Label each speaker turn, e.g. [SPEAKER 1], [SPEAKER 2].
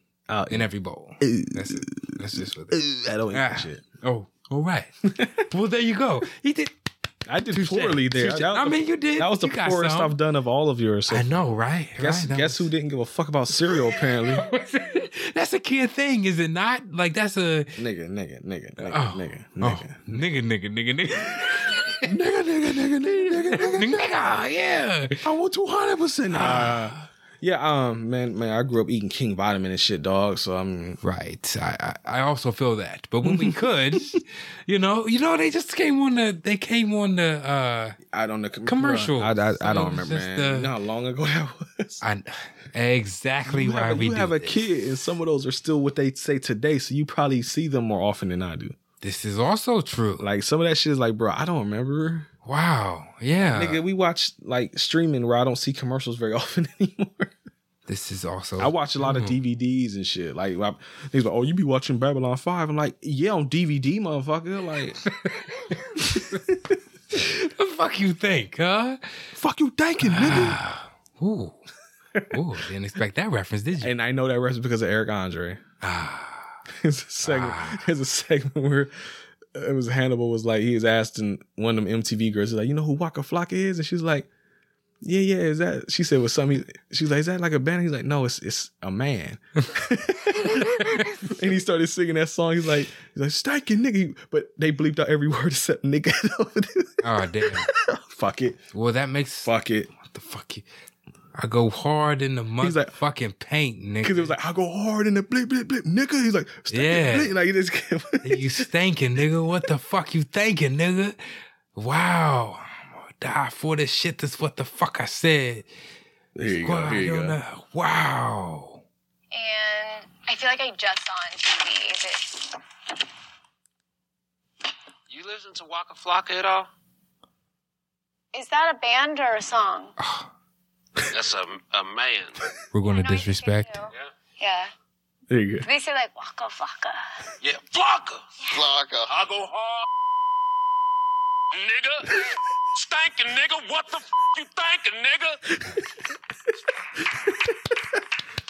[SPEAKER 1] Oh,
[SPEAKER 2] in every bowl. That's it. That's just what. It is.
[SPEAKER 1] I don't eat
[SPEAKER 2] Ah.
[SPEAKER 1] that shit.
[SPEAKER 2] Oh, all right. well, there you go. He did.
[SPEAKER 1] I did poorly there.
[SPEAKER 2] Touche.
[SPEAKER 1] That was
[SPEAKER 2] I
[SPEAKER 1] the-
[SPEAKER 2] mean, you did.
[SPEAKER 1] That was the
[SPEAKER 2] You got
[SPEAKER 1] poorest
[SPEAKER 2] some.
[SPEAKER 1] I've done of all of yours. So
[SPEAKER 2] I know, right?
[SPEAKER 1] guess
[SPEAKER 2] right? That
[SPEAKER 1] guess who
[SPEAKER 2] was-
[SPEAKER 1] didn't give a fuck about cereal? Apparently,
[SPEAKER 2] that's a kid thing, is it not? Like that's a
[SPEAKER 1] nigga, nigga, nigga, nigga,
[SPEAKER 2] oh,
[SPEAKER 1] nigga,
[SPEAKER 2] oh,
[SPEAKER 1] nigga.
[SPEAKER 2] nigga, nigga, nigga, nigga. Nigga, nigga, nigga, nigga, nigga, nigga, nigga, yeah.
[SPEAKER 1] I want two hundred percent. Uh, Yeah, um, man, man, I grew up eating King Vitamin and shit, dog. So I'm
[SPEAKER 2] Right. I, I I also feel that. But when we could, you know, you know, they just came on the they came on the uh
[SPEAKER 1] out on the com-
[SPEAKER 2] Commercial.
[SPEAKER 1] I, I, I don't
[SPEAKER 2] So it's
[SPEAKER 1] remember,
[SPEAKER 2] just
[SPEAKER 1] man.
[SPEAKER 2] the-
[SPEAKER 1] You know how long ago that was.
[SPEAKER 2] I exactly
[SPEAKER 1] You
[SPEAKER 2] why
[SPEAKER 1] have,
[SPEAKER 2] we
[SPEAKER 1] you
[SPEAKER 2] do
[SPEAKER 1] have a
[SPEAKER 2] this.
[SPEAKER 1] kid, and some of those are still what they say today. So you probably see them more often than I do.
[SPEAKER 2] This is also true.
[SPEAKER 1] Like some of that shit is like, bro, I don't remember.
[SPEAKER 2] Wow. Yeah.
[SPEAKER 1] Nigga, we watch like streaming where I don't see commercials very often anymore.
[SPEAKER 2] this is also
[SPEAKER 1] I watch a lot of
[SPEAKER 2] Mm-hmm.
[SPEAKER 1] DVDs and shit. Like, I, he's like, "Oh, you be watching Babylon 5. I'm like, "Yeah, on DVD, motherfucker." Like,
[SPEAKER 2] the fuck you think, huh?
[SPEAKER 1] fuck you thinking, nigga?
[SPEAKER 2] Ooh. Ooh, didn't expect that reference, did you?
[SPEAKER 1] And I know that reference because of Eric Andre. it's a segment. It's a segment where uh, it was Hannibal was like he was asking one of them MTV girls, he's like, "You know who Waka Flocka is?" And she's like, "Yeah, yeah." Is that? She said, "Was something?" She's like, "Is that like a band?" He's like, "No, it's it's a man." and he started singing that song. He's like, "He's like stinking nigga," but they bleeped out every word except nigga.
[SPEAKER 2] Oh damn.
[SPEAKER 1] Fuck it.
[SPEAKER 2] Well that makes
[SPEAKER 1] Fuck it.
[SPEAKER 2] what the fuck you I go hard in the
[SPEAKER 1] He's like-
[SPEAKER 2] fucking paint, nigga.
[SPEAKER 1] Because it was like, I go hard in the bleep, bleep, bleep, nigga. He's like, "Stinking
[SPEAKER 2] Yeah.
[SPEAKER 1] bleep." Like, it just
[SPEAKER 2] you stinking, nigga. What the fuck you thinking, nigga? Wow. I'm gonna die for this shit. That's what the fuck I said.
[SPEAKER 1] Here you go.
[SPEAKER 2] Wow,
[SPEAKER 1] Here you
[SPEAKER 2] you
[SPEAKER 1] go.
[SPEAKER 2] know. Wow.
[SPEAKER 3] and I feel like I just saw on TV that
[SPEAKER 4] You listen to Waka Flocka at all?
[SPEAKER 3] is that a band or a song?
[SPEAKER 4] That's a, a man.
[SPEAKER 2] We're going to
[SPEAKER 3] No, I think they
[SPEAKER 2] disrespect.
[SPEAKER 3] do. Yeah.
[SPEAKER 1] There you go.
[SPEAKER 3] They say like waka waka.
[SPEAKER 4] Yeah, Flocka. Flocka. I go hard, nigga. Stinking nigga. What the f- you thinking, nigga?